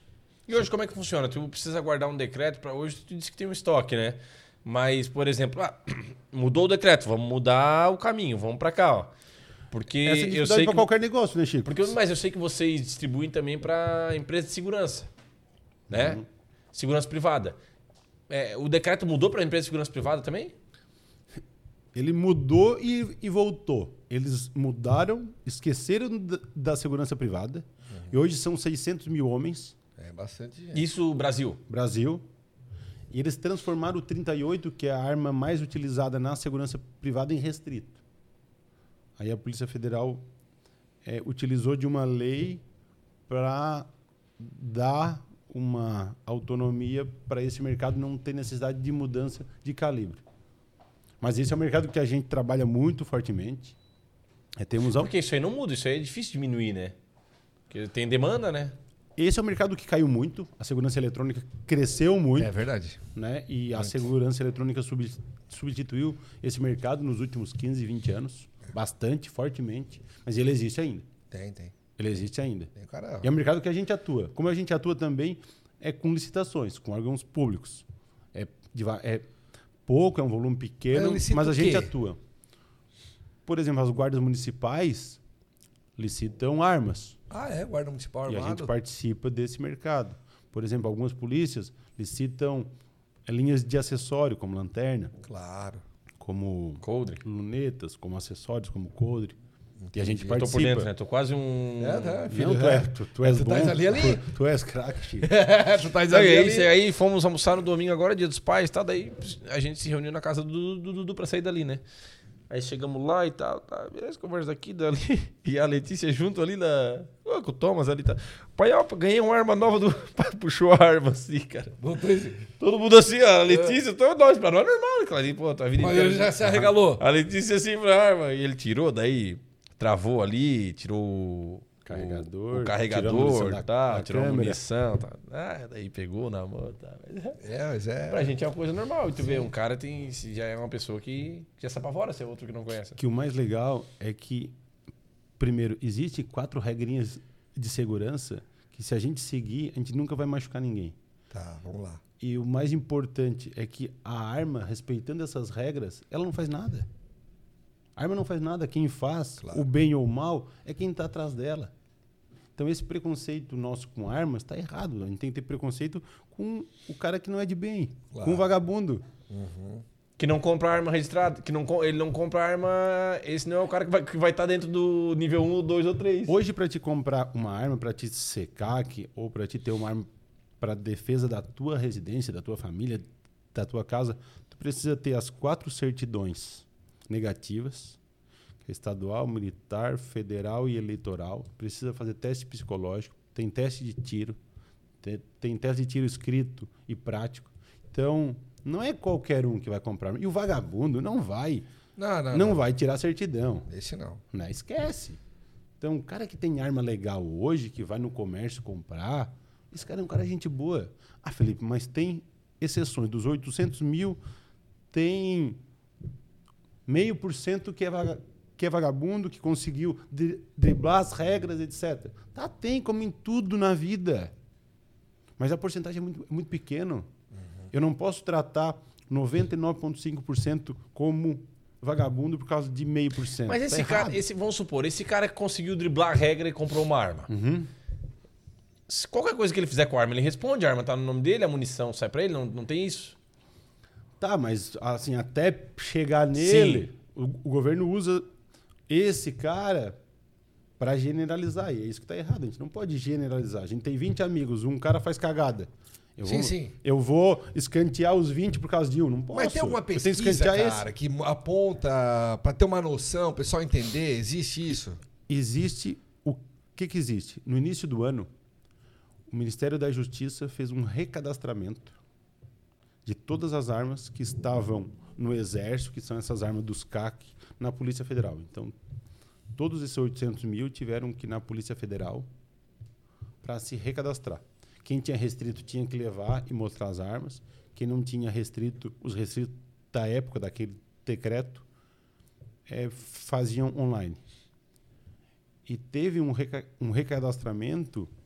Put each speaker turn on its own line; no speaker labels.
E hoje como é que funciona? Tu precisa guardar um decreto para hoje, tu disse que tem um estoque, né? Mas, por exemplo, ah, mudou o decreto, vamos mudar o caminho, vamos para cá, ó. Porque
Essa é
eu
dificuldade
sei
para
que
qualquer negócio, né, Chico?
porque eu- mas eu sei que vocês distribuem também para empresa de segurança, né?
Uhum.
Segurança privada. É, o decreto mudou para empresa de segurança privada também?
Ele mudou e, e voltou. Eles mudaram, esqueceram da, da segurança privada.
Uhum.
E hoje são 600 mil homens,
É bastante.
Isso, Brasil.
Brasil. E eles transformaram o 38, que é a arma mais utilizada na segurança privada, em restrito. Aí a Polícia Federal eh, utilizou de uma lei para dar uma autonomia para esse mercado não ter necessidade de mudança de calibre. Mas esse é um mercado que a gente trabalha muito fortemente. É, temos al-
Porque isso aí não muda, isso aí é difícil diminuir, né? Porque tem demanda, né?
Esse é um mercado que caiu muito. A segurança eletrônica cresceu muito.
É verdade.
né? E a segurança eletrônica sub- substituiu esse mercado nos últimos 15, 20 anos, bastante, fortemente, mas ele existe ainda.
Tem, tem.
Ele existe ainda.
Tem cara.
E é um mercado que a gente atua. Como a gente atua também é com licitações, com órgãos públicos. É, deva- é pouco, é um volume
Eu
pequeno,
licito
mas a
o
gente
quê?
atua. Por exemplo, as guardas municipais licitam armas
Ah, é, guarda municipal
e a
armado.
gente participa desse mercado. Por exemplo, algumas polícias licitam eh, linhas de acessório, como lanterna,
Claro.
como
Coldre.
lunetas, como acessórios, como coldre. E a gente
Eu tô
participa.
por dentro, né? Tô quase um.
É, né?
Não, tu, é, tu, tu és
Tu
bom.
tá ali, ali.
Tu, tu és craque, Chico.
tu tá
Não, e
exagerando.
aí, cê- aí fomos almoçar no domingo agora, dia dos pais, tá? Daí a gente se reuniu na casa do do Dudu pra sair dali, né? Aí chegamos lá e tal, tá, beleza, conversa daqui, dali. E a Letícia junto ali na. Ô, com o Thomas ali, tá. Pai, ó, ganhei uma arma nova do. Pai, puxou a arma assim, cara.
Botou esse-
Todo mundo assim, ó, a Letícia, então nós, pra nós é normal, Clarinho, pô, tua vida
tá
Mas
inteira.
ele já se arregalou.
Ah.
A Letícia assim pra arma. E ele tirou, daí travou ali, tirou o-
Carregador,
o
tirou a munição
carregador,
da-
tá,
da
tirou a
câmera.
munição, tá. Ah, daí pegou na mão, tá. Mas, é,
É, mas é.
pra gente é uma coisa normal. E tu vê, um cara tem, se já é uma pessoa que já se apavora se é outro que não conhece.
que o mais legal é que, primeiro, existem quatro regrinhas de segurança que se a gente seguir, a gente nunca vai machucar ninguém.
Tá, vamos lá.
E o mais importante é que a arma, respeitando essas regras, ela não faz nada. A arma não faz nada. Quem faz,
Claro.
o bem ou o mal, é quem está atrás dela. Então esse preconceito nosso com armas está errado. A gente tem que ter preconceito com o cara que não é de bem,
Claro.
com o vagabundo.
Que não compra arma registrada, que não, com- ele não compra arma. Esse não é o cara que vai estar que vai tá dentro do nível 1, 2 ou 3.
Hoje, para te comprar uma arma, para te secar aqui, ou para te ter uma arma para defesa da tua residência, da tua família, da tua casa, tu precisa ter as quatro certidões negativas, que é estadual, militar, federal e eleitoral. Precisa fazer teste psicológico, tem teste de tiro, te- tem teste de tiro escrito e prático. Então, não é qualquer um que vai comprar. E o vagabundo não vai,
Não, não.
não vai tirar a certidão.
Esse não.
Né? Esquece. Então, o cara que tem arma legal hoje, que vai no comércio comprar, esse cara é um cara gente boa. Ah, Felipe, mas tem exceções. Dos 800 mil, tem meio por cento que é vaga- que é vagabundo, que conseguiu dri- driblar as regras, etc. Tá, tem, como em tudo na vida. Mas a porcentagem é muito, é muito pequena.
Uhum.
Eu não posso tratar 99,5% como vagabundo por causa de meio por cento.
Mas
Tá
esse
errado. Uhum.
cara, esse, vamos supor, esse cara que conseguiu driblar a regra e comprou uma arma. se qualquer coisa que ele fizer com a arma, ele responde, a arma tá no nome dele, a munição sai pra ele, não, não tem isso?
Tá, mas assim, até chegar nele, o, o governo usa esse cara pra generalizar. E é isso que tá errado. A gente não pode generalizar. A gente tem 20 amigos, um cara faz cagada. Eu
Sim,
vou,
sim.
Eu vou escantear os 20 por causa de um. Não posso.
Mas tem alguma
Eu tenho que é
pesquisa,
escantear esse.
cara, que aponta pra ter uma noção, o pessoal entender, existe isso?
existe o que que existe? No início do ano, o Ministério da Justiça fez um recadastramento de todas as armas que estavam no Exército, que são essas armas dos CAC, na Polícia Federal. Então, todos esses 800 mil tiveram que ir na Polícia Federal para se recadastrar. Quem tinha restrito tinha que levar e mostrar as armas. Quem não tinha restrito, os restritos da época daquele decreto eh, faziam online e teve um, reca- um recadastramento